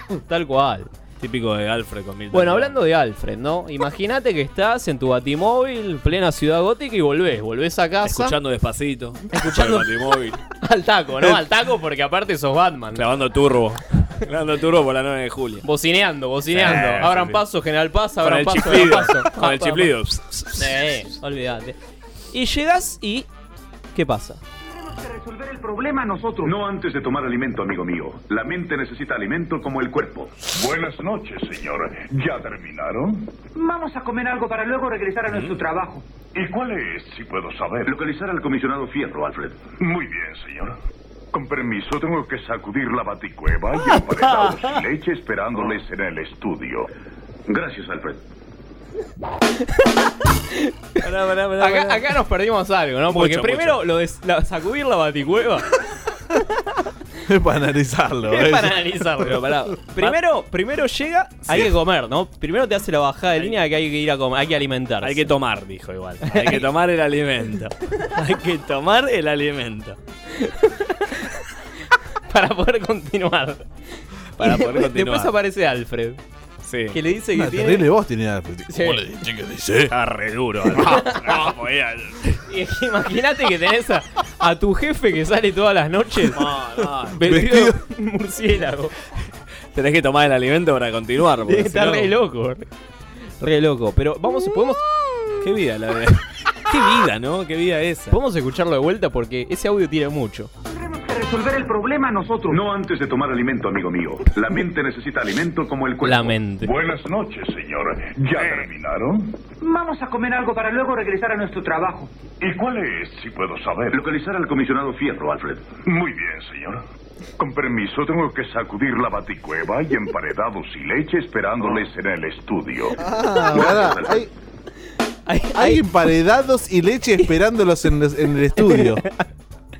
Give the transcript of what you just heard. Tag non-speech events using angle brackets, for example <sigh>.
Tal cual. Típico de Alfred con mil Bueno, hablando de Alfred, ¿no? Imagínate que estás en tu batimóvil, plena ciudad gótica, y volvés, volvés a casa. Escuchando despacito. Escuchando- Por el batimóvil. <laughs> al taco, <laughs> ¿no? Al taco porque aparte sos Batman. Clavando turbo. Clavando turbo por la 9 de julio. Bocineando, bocineando. Sí, sí, abran sí. paso, general paz, Con abran el paso, chiflido. abran paso. <laughs> Con el Pa, pa, chiflido. pa. Sí, olvídate. Y llegás y. ¿Qué pasa? Resolver el problema nosotros. No antes de tomar alimento, amigo mío. La mente necesita alimento como el cuerpo. Buenas noches, señor. ¿Ya terminaron? Vamos a comer algo para luego regresar a nuestro trabajo. ¿Mm? ¿Y cuál es, si puedo saber? Localizar al comisionado Fierro, Alfred. Muy bien, señor. Con permiso, tengo que sacudir la baticueva Ah, y emparedados sin leche esperándoles en el estudio. Gracias, Alfred. acá, acá nos perdimos algo, ¿no? Porque Mucho, primero lo de la- sacudir la baticueva Es para analizarlo. <laughs> es para ¿eh? analizarlo. <laughs> pero pará. Primero, primero llega, hay que comer, ¿no? Primero te hace la bajada de línea que hay que ir a comer, hay que alimentarse. Hay que tomar, dijo igual. Hay que tomar el <laughs> alimento. Hay que tomar el alimento. para poder continuar. Para poder Después- continuar. Después aparece Alfred. Sí. Que le dice que Una tiene. terrible voz tiene Alfred. Sí. ¿Cómo le dije que dice? Ah, re duro. eh. Y Imagínate que tenés a, a tu jefe que sale todas las noches. Vestido de murciélago. Tenés que tomar el alimento para continuar. porque Está si no- re loco. eh. Re loco. Pero vamos, podemos. Qué vida la de. Qué vida, ¿no? Qué vida esa. Podemos escucharlo de vuelta porque ese audio tiene mucho. Resolver el problema nosotros. No antes de tomar alimento, amigo mío. La mente necesita alimento como el cuerpo. Eh. La mente. Buenas noches, señor. ¿Ya terminaron? Vamos a comer algo para luego regresar a nuestro trabajo. ¿Y cuál es, si puedo saber? Localizar al comisionado Fierro, Alfred. Muy bien, señor. Con permiso, tengo que sacudir la baticueva y emparedados y leche esperándoles en el estudio. Ah, pará, hay, hay emparedados y leche esperándolos en, los- en el estudio.